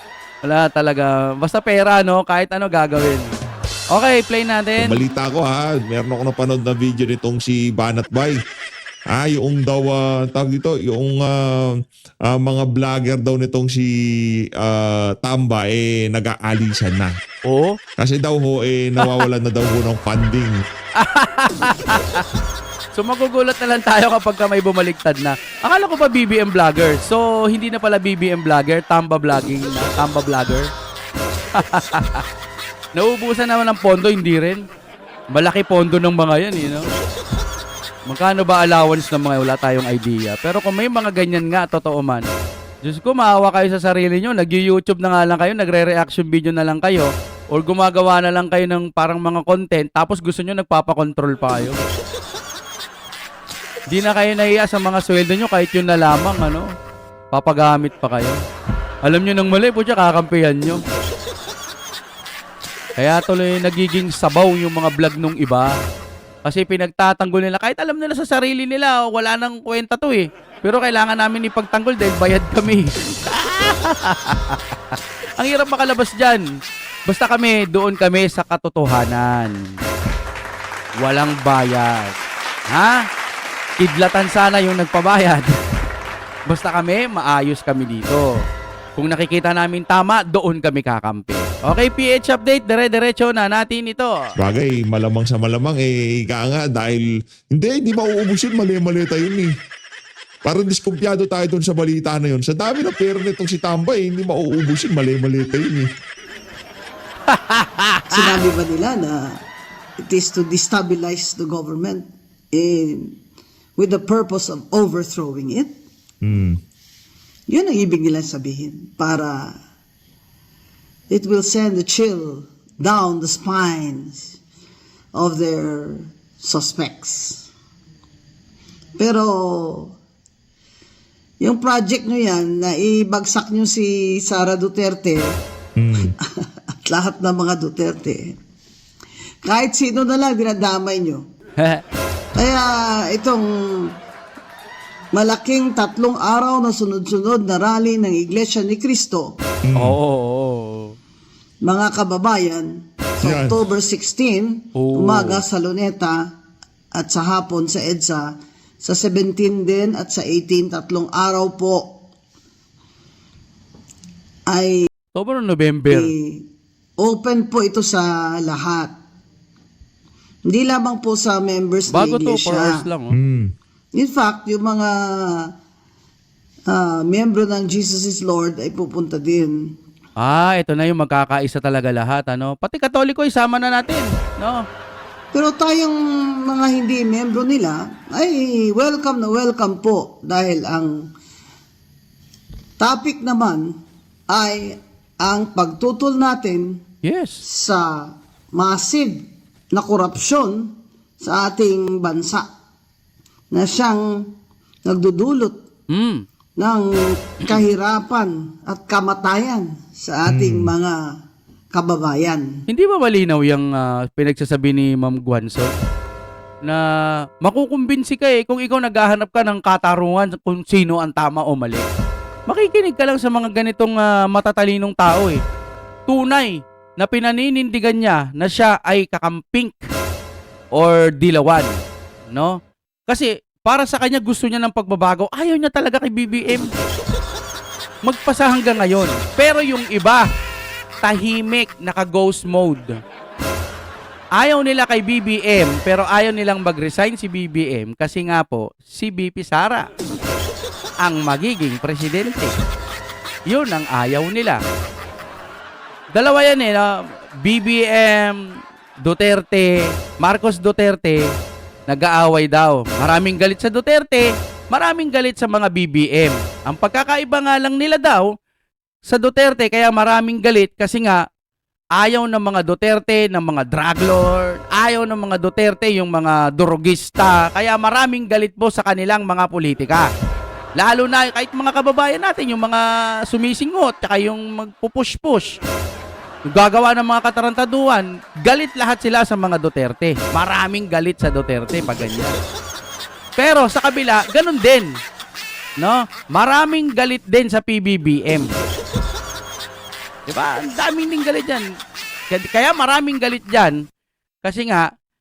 Wala talaga. Basta pera, no? Kahit ano gagawin. Okay, play natin. Balita ko ha, meron ako napanood na video nitong si Banat Bay. Ah, yung daw, ah, tawag dito, yung ah, ah, mga vlogger daw nitong si ah, Tamba, eh, nag-aalisan na. Oo. Kasi daw ho, eh, nawawalan na daw ho ng funding. So magugulat na lang tayo kapag ka may bumaliktad na. Akala ko pa BBM vlogger. So hindi na pala BBM vlogger, Tamba vlogging na, Tamba vlogger. Nauubusan naman ng pondo, hindi rin. Malaki pondo ng mga yan, you know? Magkano ba allowance ng mga wala tayong idea. Pero kung may mga ganyan nga, totoo man. Diyos ko, maawa kayo sa sarili nyo. Nag-YouTube na nga lang kayo, nagre-reaction video na lang kayo. Or gumagawa na lang kayo ng parang mga content, tapos gusto nyo nagpapakontrol pa kayo. Di na kayo nahiya sa mga sweldo nyo kahit yun na lamang, ano? Papagamit pa kayo. Alam nyo nang mali po siya, kakampihan nyo. Kaya tuloy nagiging sabaw yung mga vlog nung iba. Kasi pinagtatanggol nila, kahit alam nila sa sarili nila, wala nang kwenta to eh. Pero kailangan namin ipagtanggol dahil bayad kami. Ang hirap makalabas dyan. Basta kami, doon kami sa katotohanan. Walang bayad. Ha? Kidlatan sana yung nagpabayad. Basta kami, maayos kami dito. Kung nakikita namin tama, doon kami kakampi. Okay, PH update, dire-diretso na natin ito. Bagay, malamang sa malamang, eh, ika nga, dahil, hindi, hindi mauubos yun, mali-mali tayo yun eh. Parang diskumpiyado tayo dun sa balita na yun. Sa dami ng pera nitong si Tambay, hindi mauubos yun, mali-mali tayo yun eh. Sinabi ba nila na it is to destabilize the government in, with the purpose of overthrowing it? Hmm. Yun ang ibig nila sabihin para it will send a chill down the spines of their suspects. Pero yung project nyo yan, na ibagsak nyo si Sara Duterte Hmm. at lahat ng mga Duterte, kahit sino na lang dinadamay nyo. Kaya itong malaking tatlong araw na sunod-sunod na rally ng Iglesia ni Cristo, Oo. oo, oo. Mga kababayan, sa Yan. October 16, Oo. umaga sa Luneta at sa hapon sa EDSA, sa 17 din at sa 18, tatlong araw po ay October o November? open po ito sa lahat. Hindi lamang po sa members Bago ng to, 4 Iglesia. hours lang. Oh. Hmm. In fact, yung mga ah, membro ng Jesus is Lord ay pupunta din. Ah, ito na yung magkakaisa talaga lahat, ano? Pati Katoliko, isama na natin, no? Pero tayong mga hindi membro nila ay welcome na welcome po dahil ang topic naman ay ang pagtutol natin Yes. sa massive na korupsyon sa ating bansa na siyang nagdudulot Hmm. Ng kahirapan at kamatayan sa ating mga kababayan. Hindi ba malinaw yung ah, pinagsasabi ni Ma'am Guanzo? Na makukumbinsi ka eh kung ikaw naghahanap ka ng katarungan kung sino ang tama o mali. Makikinig ka lang sa mga ganitong ah, matatalinong tao eh. Tunay na pinaninindigan niya na siya ay kakampink or dilawan. No? Kasi para sa kanya gusto niya ng pagbabago. Ayaw niya talaga kay BBM. Magpasa hanggang ngayon. Pero yung iba, tahimik, naka-ghost mode. Ayaw nila kay BBM, pero ayaw nilang mag-resign si BBM kasi nga po, si BP Sara ang magiging presidente. Yun ang ayaw nila. Dalawa yan eh, no? BBM, Duterte, Marcos Duterte, nag-aaway daw. Maraming galit sa Duterte, maraming galit sa mga BBM. Ang pagkakaiba nga lang nila daw, sa Duterte kaya maraming galit kasi nga ayaw ng mga Duterte ng mga drug lord, ayaw ng mga Duterte yung mga durugista, kaya maraming galit po sa kanilang mga politika. Lalo na kahit mga kababayan natin, yung mga sumisingot, tsaka yung magpupush-push, gagawa ng mga katarantaduan, galit lahat sila sa mga Duterte. Maraming galit sa Duterte pag ganyan. Pero sa kabila, ganun din. No? Maraming galit din sa PBBM. Di ba? Ang daming din galit dyan. Kaya- maraming galit dyan. Kasi nga,